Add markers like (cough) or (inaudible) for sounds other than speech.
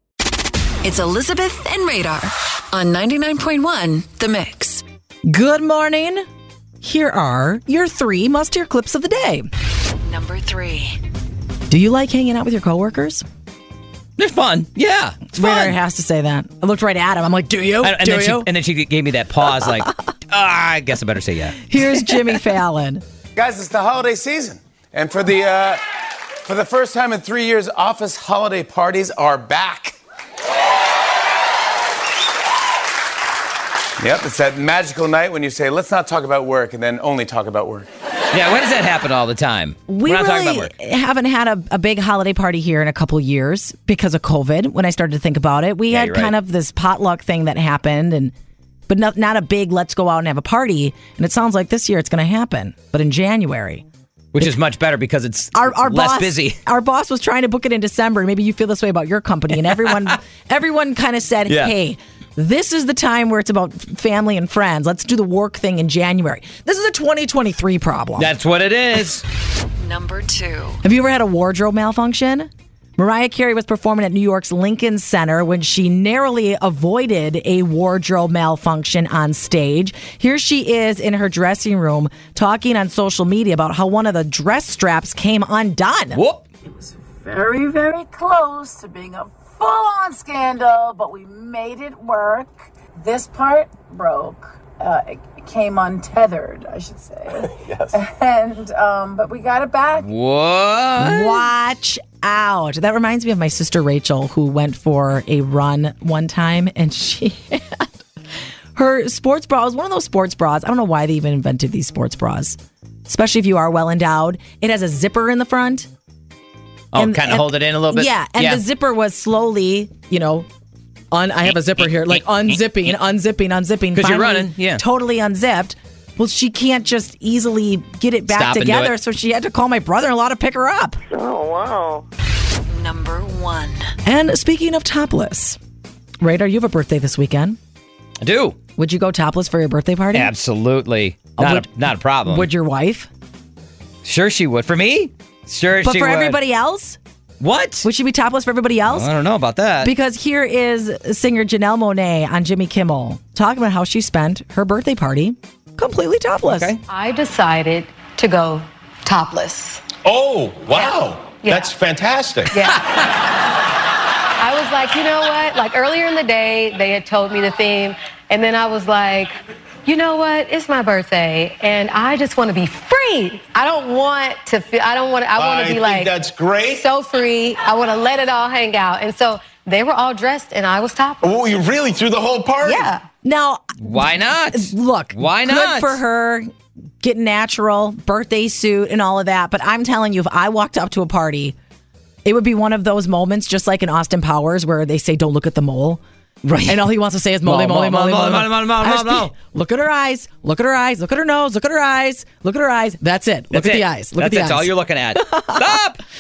It's Elizabeth and Radar on 99.1 The Mix. Good morning. Here are your three must hear clips of the day. Number three. Do you like hanging out with your coworkers? They're fun. Yeah. It's fun. Radar has to say that. I looked right at him. I'm like, do you? And, and do then you? (laughs) she, and then she gave me that pause, like, (laughs) ah, I guess I better say yeah. Here's Jimmy (laughs) Fallon. Guys, it's the holiday season, and for the uh, for the first time in three years, office holiday parties are back. Yep, it's that magical night when you say, "Let's not talk about work," and then only talk about work. Yeah. Why does that happen all the time? We are not talking really about work. haven't had a, a big holiday party here in a couple years because of COVID. When I started to think about it, we Yeah, had you're right. kind of this potluck thing that happened, and but not not a big let's go out and have a party. And it sounds like this year it's going to happen, but in January. Which is much better because it's Our, our less boss, busy. (laughs) (laughs) Our boss was trying to book it in December. Maybe you feel this way about your company, and (laughs) everyone, everyone kind of said, Yeah. "Hey, this is the time where it's about f- family and friends. Let's do the work thing in January." This is a 2023 problem. That's what it is. Number two. Have you ever had a wardrobe malfunction? Mariah Carey was performing at New York's Lincoln Center when she narrowly avoided a wardrobe malfunction on stage. Here she is in her dressing room talking on social media about how one of the dress straps came undone. Whoop. very, very close to being a full on scandal, but we made it work. This part broke. Uh, it it came untethered, I should say. yes. And um, but we got it back. What? Watch out. That reminds me of my sister Rachel, who went for a run one time and she (laughs) had her sports bra. It was one of those sports bras. I don't know why they even invented these sports bras, especially if you are well endowed. It has a zipper in the front. Oh, and- kind of and- hold it in a little bit. Yeah. And the zipper was slowly, you know, un, I have a zipper here, like unzipping, unzipping, unzipping. 'Cause you're Finally, running, yeah. Totally unzipped. Well, she can't just easily get it back Stop and do together. it. So she had to call my brother in law to pick her up. Number one. And speaking of topless, Radar, you have a birthday this weekend. I do. Would you go topless for your birthday party? Oh, Absolutely. Not, Uh, would- a, not a problem. Would your wife? sure, she would. For me? Sure, But she for would. everybody else? What? Would she be topless for everybody else? I don't know about that. Because here is singer Janelle Monet on Jimmy Kimmel talking about how she spent her birthday party completely topless. Okay. I decided to go topless. Oh, wow. Yeah. That's fantastic. I was like, you know what? Like earlier in the day, they had told me the theme, and then I was like, you know what? It's my birthday, and I just want to be free. I don't want to feel. I don't want. I want I to be think like that's great. so free. I want to let it all hang out, and so they were all dressed, and I was topless. Oh, you really threw the whole party? Yeah. Now, Why not? look, Why Good not? for her, getting natural, birthday suit, and all of that. But I'm telling you, if I walked up to a party, it would be one of those moments, just like in Austin Powers, where they say, "Don't look at the mole." Right. And all he wants to say is mole, Mole, mole, mole, mole, mole, mole, mole, mole, mole, mole, I just mole, be- mole. Look at her eyes. Look at her eyes. Look at her nose. Look at her eyes. Look at her eyes. That's it. Look That's at it. the eyes. Look That's at the it. eyes. That's all you're (laughs) looking at. Stop.